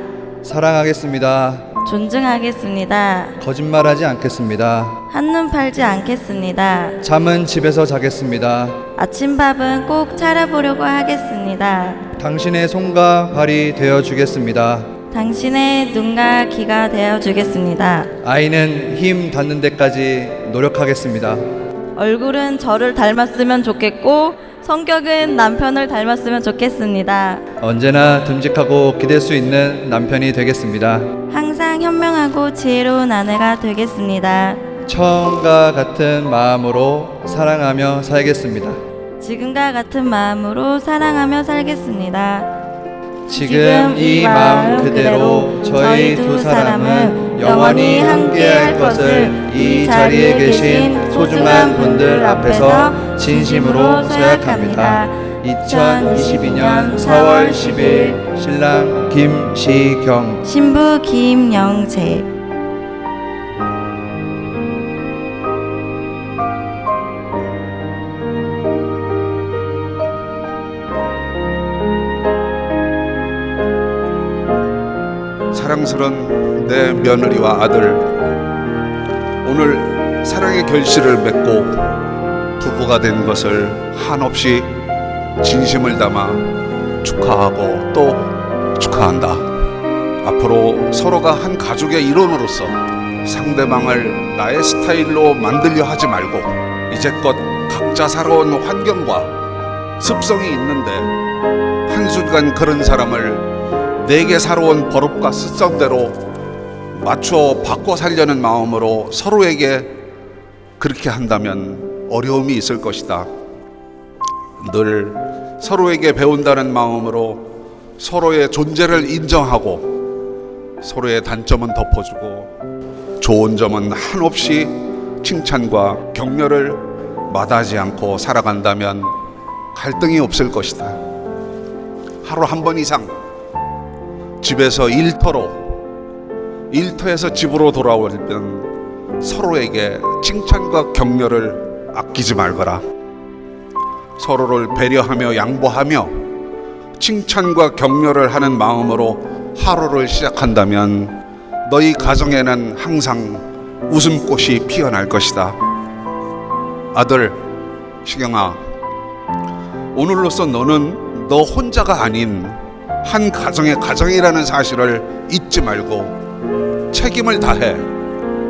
사랑하겠습니다. 존중하겠습니다. 거짓말하지 않겠습니다. 한눈 팔지 않겠습니다. 잠은 집에서 자겠습니다. 아침밥은 꼭 차려보려고 하겠습니다. 당신의 손과 발이 되어 주겠습니다. 당신의 눈과 귀가 되어 주겠습니다. 아이는 힘 닿는 데까지 노력하겠습니다. 얼굴은 저를 닮았으면 좋겠고 성격은 남편을 닮았으면 좋겠습니다. 언제나 듬직하고 기댈 수 있는 남편이 되겠습니다. 항상 현명하고 지혜로운 아내가 되겠습니다. 처음과 같은 마음으로 사랑하며 살겠습니다. 지금과 같은 마음으로 사랑하며 살겠습니다. 지금 이 마음 그대로 저희 두 사람은 영원히 함께할 것을 이 자리에 계신 소중한 분들 앞에서 진심으로 서약합니다. 2022년 4월 10일 신랑 김시경 신부 김영재 사랑스런 내 며느리와 아들 오늘 사랑의 결실을 맺고 부부가 된 것을 한없이 진심을 담아 축하하고 또 축하한다. 앞으로 서로가 한 가족의 일원으로서 상대방을 나의 스타일로 만들려 하지 말고 이제껏 각자 살아온 환경과 습성이 있는데 한순간 그런 사람을 내게 살아온 버릇과 습성대로 맞춰 바꿔 살려는 마음으로 서로에게 그렇게 한다면 어려움이 있을 것이다. 늘 서로에게 배운다는 마음으로 서로의 존재를 인정하고 서로의 단점은 덮어주고 좋은 점은 한없이 칭찬과 격려를 마다하지 않고 살아간다면 갈등이 없을 것이다. 하루 한 번 이상 집에서 일터로 일터에서 집으로 돌아올 때는 서로에게 칭찬과 격려를 아끼지 말거라. 서로를 배려하며 양보하며 칭찬과 격려를 하는 마음으로 하루를 시작한다면 너희 가정에는 항상 웃음꽃이 피어날 것이다. 아들 시경아 오늘로써 너는 너 혼자가 아닌 한 가정의 가정이라는 사실을 잊지 말고 책임을 다해